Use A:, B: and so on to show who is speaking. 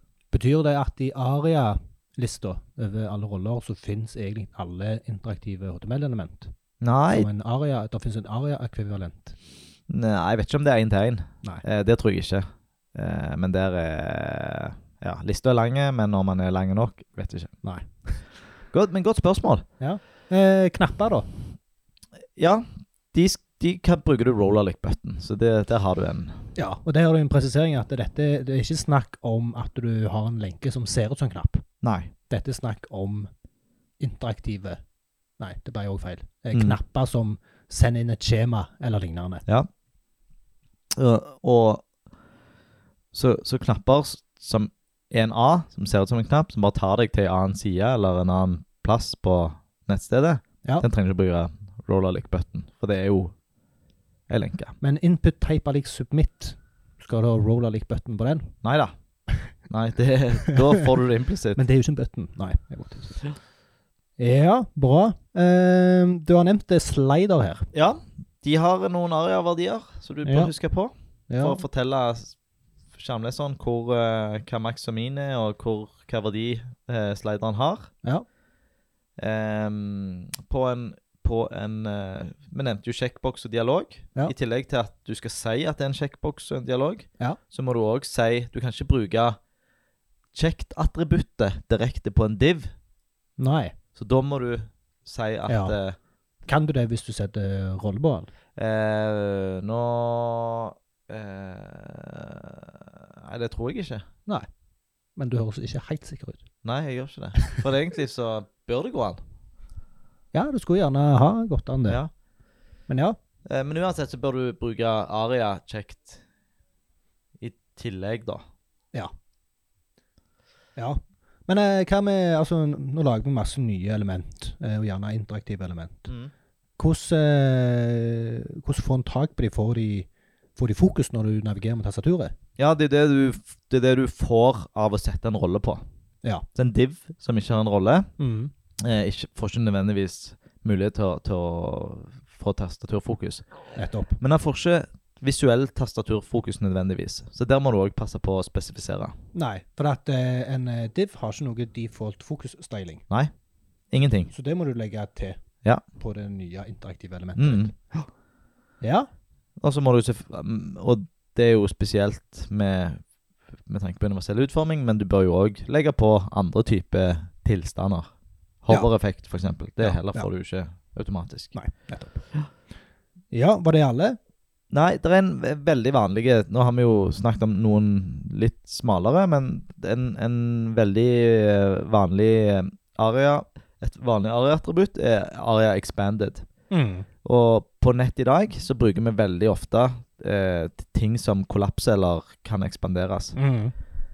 A: Betyr det at i aria-lista over alle roller, så fins egentlig alle interaktive HTML-element?
B: Nei,
A: Som en aria, Det fins en aria-ekvivalent.
B: nei, jeg vet ikke om det er én til én.
A: Nei.
B: Eh, det tror jeg ikke. Eh, men der er Ja, lista er lang, men når man er lang nok, vet jeg ikke.
A: Nei.
B: Godt, men godt spørsmål.
A: Eh, knapper, da.
B: Ja, de, sk- de kan bruker du rollerlick-button, så det, der har du en.
A: Ja, og der har du en presisering at dette det er ikke snakk om at du har en lenke som ser ut som en knapp.
B: Nei.
A: Dette er snakk om interaktive Nei, det ble òg feil. Eh,
B: Mm.
A: Knapper som sender inn et skjema eller lignende.
B: Eh, og så, så knapper s- som er en A, som ser ut som en knapp, som bare tar deg til en annen side eller en annen plass på nettstedet,
A: Ja.
B: den trenger du ikke bruke rollerlick-button, for det er jo ei lenke.
A: Men input type lik submit, skal du ha roller lik button på den?
B: Nei da. Nei, det, da får du det implisitt.
A: Men det er jo ikke en button. Nei. Jeg måtte ikke si. ja, bra. Eh, du har nevnt det slider her.
B: Ja, de har noen aria-verdier som du bør
A: Ja.
B: huske på. For å fortelle s- skjermleseren hvor, eh, hva max og min er, og hvor, hva verdi eh, slideren har.
A: Ja.
B: Ehm, på en, på en eh, Vi nevnte jo sjekkboks og dialog.
A: Ja.
B: I tillegg til at du skal si at det er en sjekkboks og en dialog,
A: Ja.
B: så må du òg si Du kan ikke bruke checked-attributtet direkte på en div,
A: Nei.
B: så da må du si at
A: Ja.
B: eh,
A: Kan du det hvis du setter rolle på den?
B: Eh, nå eh, Nei, det tror jeg ikke.
A: Men du høres ikke helt sikker ut.
B: Nei, jeg gjør ikke det. For egentlig så bør det gå an.
A: Ja, du skulle gjerne ha gått an det.
B: Ja.
A: Men ja.
B: Eh, men uansett så bør du bruke aria kjekt i tillegg, da.
A: Ja. Men eh, hva med Altså, nå lager vi masse nye element, eh, og gjerne interaktive element. Hvordan, eh, hvordan får en tak på de? Får de Får de fokus når du navigerer med tastaturet?
B: Ja, det er det, du, f- det er det du får av å sette en rolle på.
A: Ja.
B: Så en div som ikke har en rolle,
A: Mm.
B: eh, ikke, får ikke nødvendigvis mulighet til, å- til å få tastaturfokus.
A: Nettopp.
B: Men han får ikke visuell tastaturfokus nødvendigvis. Så der må du òg passe på å spesifisere.
A: Nei, for at eh, en eh, div har ikke noe default fokus-styling.
B: Ingenting.
A: Så det må du legge til
B: Ja.
A: på det nye interaktive elementet.
B: Mm.
A: Ja.
B: Og så må du sef- mm, Og det er jo spesielt med, med tanke på universell utforming, men du bør jo òg legge på andre typer tilstander. Hovereffekt, f.eks. Det
A: Ja,
B: heller
A: ja.
B: får du ikke automatisk.
A: Nei, nettopp. Ja, var det alle?
B: Nei, det er en ve- veldig vanlig Nå har vi jo snakket om noen litt smalere, men en, en veldig eh, vanlig eh, aria Et vanlig aria-attributt er aria expanded. Og på nett i dag så bruker vi veldig ofte eh, t- ting som kollapser eller kan ekspanderes. Eh,